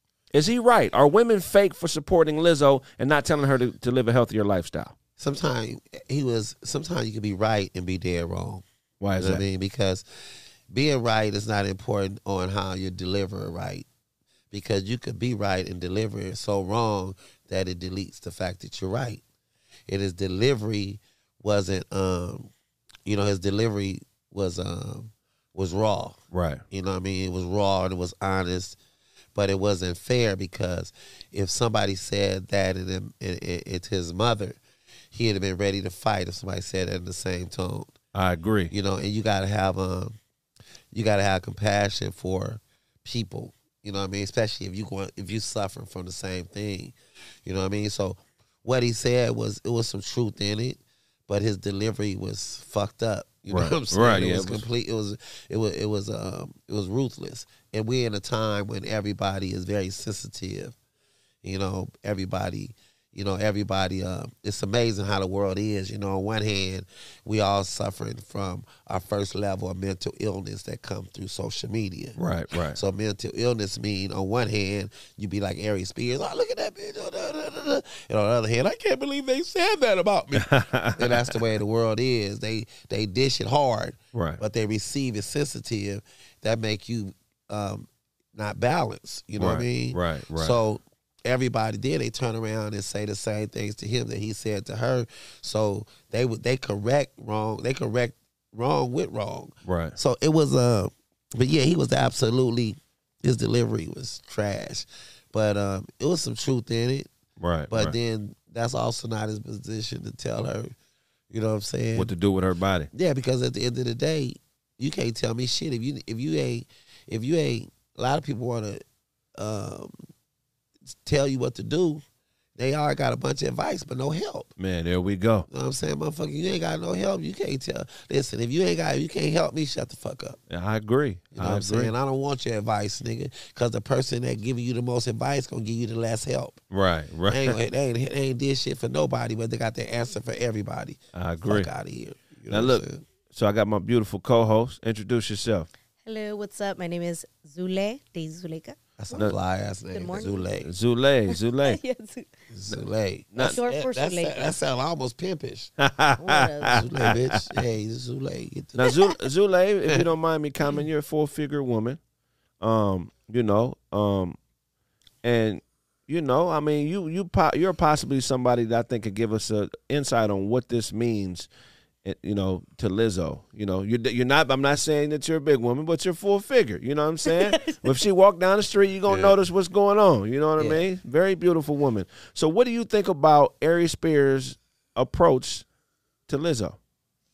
Is he right? Are women fake for supporting Lizzo and not telling her to, to live a healthier lifestyle? Sometimes he was. Sometimes you can be right and be dead wrong. Why You is know that? I mean? Because being right is not important on how you deliver right. Because you could be right and deliver it so wrong that it deletes the fact that you're right. And his delivery wasn't um you know, his delivery was um was raw. Right. You know what I mean? It was raw and it was honest, but it wasn't fair because if somebody said that and it, it, it, it's his mother, he'd have been ready to fight if somebody said it in the same tone. I agree. You know, and you gotta have um you gotta have compassion for people. You know what I mean? Especially if you going if you suffering from the same thing. You know what I mean? So what he said was it was some truth in it, but his delivery was fucked up. You know Right. what I'm saying? Right, It yeah, was it was- complete. It was it was it was um it was ruthless. And we're in a time when everybody is very sensitive. You know, everybody. You know, everybody. Uh, it's amazing how the world is. You know, on one hand, we all suffering from our first level of mental illness that come through social media. Right, right. So mental illness mean on one hand you be like Ari Spears, oh look at that bitch, oh, da, da, da, da." and on the other hand, I can't believe they said that about me. and that's the way the world is. They they dish it hard, Right. but they receive it sensitive. That make you um, not balanced. You know what I mean? right, right. So everybody did. They turn around and say the same things to him that he said to her. So they would they correct wrong. They correct wrong with wrong. Right. So it was uh but yeah, he was absolutely his delivery was trash. But um it was some truth in it. Right. But right. then that's also not his position to tell her, you know what I'm saying? what to do with her body? Yeah, because at the end of the day, you can't tell me shit if you if you ain't if you ain't a lot of people wanna um tell you what to do. They all got a bunch of advice but no help. Man, there we go. You know what I'm saying, motherfucker? You ain't got no help. You can't tell. Listen, if you ain't got, you can't help me. Shut the fuck up. Yeah, I agree. You know I what I'm agree. saying? I don't want your advice, nigga, because the person that giving you the most advice gonna give you the less help. Right, right. They ain't, they ain't, they ain't did shit for nobody, but they got their answer for everybody. I agree. Fuck out of here. You now know what I'm look, saying? so I got my beautiful co-host. Introduce yourself. Hello, what's up? My name is Zule, Daisy Zuleika. That's No. a fly ass name. Zule. Zule, Zule. yeah, Zule. Not- Short for that, Zuleika. that sound almost pimpish. Zule, bitch. Hey, Zule. Now, Zule, Zule, if you don't mind me commenting, you're a four-figure woman. Um, you know, um, and you know, I mean, you you po- you're possibly somebody that I think could give us a insight on what this means. Eh, You know, to Lizzo. You know, you're you're not. I'm not saying that you're a big woman, but you're full figure. You know what I'm saying? if she walked down the street, you're gonna Yeah. notice what's going on. You know what I mean? Very beautiful woman. So, what do you think about Ari Spears' approach to Lizzo?